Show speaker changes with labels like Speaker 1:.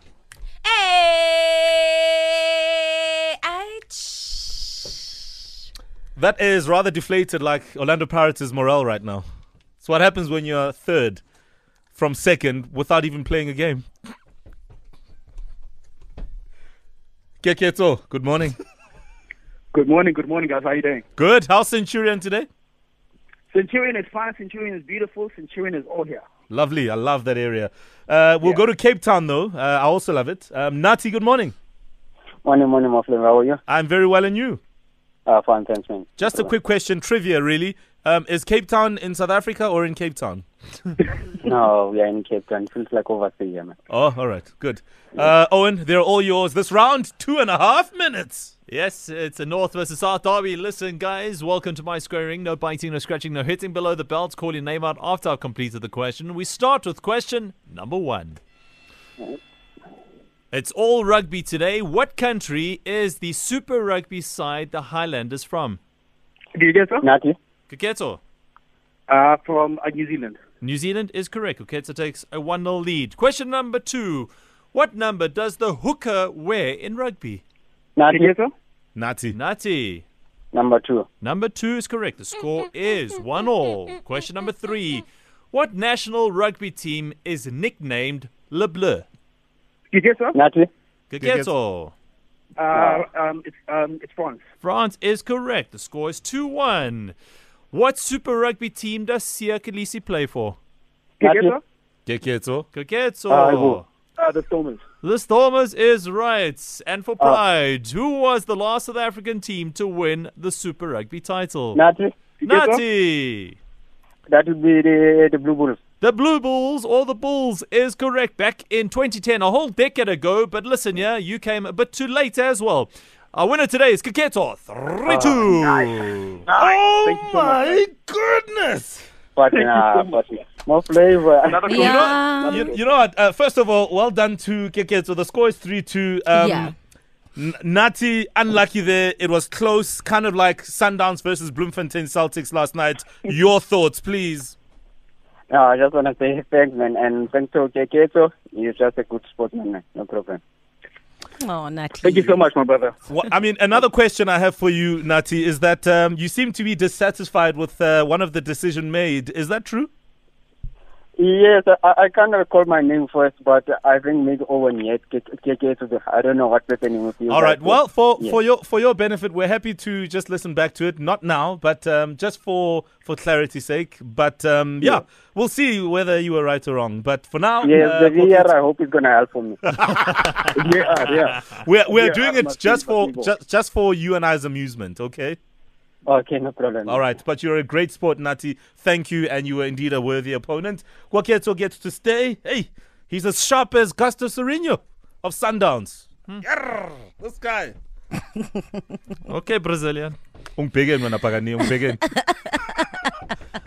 Speaker 1: Hey, ouch.
Speaker 2: That is rather deflated, like Orlando Pirates' morale right now. It's what happens when you're third from second without even playing a game. Keketo, good morning.
Speaker 3: Good morning, good morning, guys. How you doing?
Speaker 2: Good. How's Centurion today?
Speaker 3: Centurion is fine. Centurion is beautiful. Centurion is all here.
Speaker 2: Lovely. I love that area. Uh, we'll
Speaker 3: Yeah.
Speaker 2: go to Cape Town, though. Uh, I also love it. Um, Nati, good morning.
Speaker 4: Morning, morning, my friend. How are you?
Speaker 2: I'm very well, and you?
Speaker 4: Uh, fine, thanks, man.
Speaker 2: Just a quick question, trivia, really. Um, is Cape Town in South Africa or in Cape Town?
Speaker 4: No, we are in Cape Town. Feels like over three years, man.
Speaker 2: Oh, all right, good. Uh, Owen, they're all yours. This round, two and a half minutes.
Speaker 5: Yes, it's a North versus South derby. Listen, guys, welcome to my square ring. No biting, no scratching, no hitting below the belt. Call your name out after I've completed the question. We start with question number one. It's all rugby today. What country is the Super Rugby side the Highlanders from?
Speaker 3: Do you get so?
Speaker 4: Nati?
Speaker 5: Kuketo.
Speaker 3: Uh, from uh, New Zealand.
Speaker 5: New Zealand is correct. Kuketo takes a 1 0 lead. Question number two. What number does the hooker wear in rugby?
Speaker 3: Do
Speaker 4: Nati?
Speaker 3: you get so?
Speaker 2: Natty.
Speaker 5: Nati.
Speaker 4: Number two.
Speaker 5: Number two is correct. The score is one all. Question number three. What national rugby team is nicknamed Le Bleu?
Speaker 3: Do you get so?
Speaker 4: Nati?
Speaker 5: Gagetso.
Speaker 3: Uh, um, it's, um, it's France.
Speaker 5: France is correct. The score is 2 1. What super rugby team does Sia Khaleesi play for?
Speaker 3: Do you
Speaker 4: Nati?
Speaker 3: get so?
Speaker 2: Keketo.
Speaker 5: Gagetso.
Speaker 4: Aibo.
Speaker 3: Uh, the Stormers.
Speaker 5: The Stormers is right. And for pride, who was the last South African team to win the super rugby title?
Speaker 4: Nati?
Speaker 3: Gagetso.
Speaker 5: Nati.
Speaker 4: That would be the, the Blue Bulls.
Speaker 5: The Blue Bulls or the Bulls is correct back in 2010, a whole decade ago. But listen, yeah, you came a bit too late as well. Our winner today is Kaketo 3 2.
Speaker 2: Oh
Speaker 3: Thank you so much.
Speaker 2: my goodness!
Speaker 4: But, uh, but more flavor.
Speaker 3: Another
Speaker 2: You
Speaker 1: Yeah.
Speaker 3: yeah.
Speaker 2: know, you, you know what? Uh, first of all, well done to Keketo. The score is 3 2. Um,
Speaker 1: Yeah.
Speaker 2: N- Nati, unlucky there. It was close, kind of like Sundowns versus Bloemfontein Celtics last night. Your thoughts, please.
Speaker 4: No, I just want to say thanks, man. And thanks to Keketo. He's just a good sportsman, man. No problem.
Speaker 1: Oh, Natty.
Speaker 3: Thank you so much, my brother.
Speaker 2: Wha- I mean, another question I have for you, Nati, is that um, you seem to be dissatisfied with uh, one of the decision made. Is that true?
Speaker 4: Yes, I, I can't recall my name first, but I think maybe Owen yet. Keketo. I don't know what's happening with you.
Speaker 2: All right.
Speaker 4: guys.
Speaker 2: Well, for,
Speaker 4: Yes.
Speaker 2: for your for your benefit, we're happy to just listen back to it. Not now, but um, just for for clarity's sake. But um, yeah,
Speaker 4: Yeah.
Speaker 2: we'll see whether you were right or wrong. But for now,
Speaker 4: Yes,
Speaker 2: uh,
Speaker 4: the
Speaker 2: we'll
Speaker 4: VR,
Speaker 2: get-
Speaker 4: I hope it's going to help for me.
Speaker 3: yeah, yeah.
Speaker 2: we're we're
Speaker 3: yeah,
Speaker 2: doing
Speaker 3: I'm
Speaker 2: it
Speaker 3: not
Speaker 2: just for
Speaker 3: feeling that evil.
Speaker 2: just, just for you and I's amusement. Okay.
Speaker 4: okay, no problem.
Speaker 2: All right. But you're a great sport, Nati. Thank you, and you were indeed a worthy opponent. Waketo gets to stay. Hey, he's as sharp as Gusto Sereno of Hmm? Sundowns. Yarr, this guy.
Speaker 5: Okay, Brazilian.
Speaker 2: Ungibheken wena Pakani, ungibheken.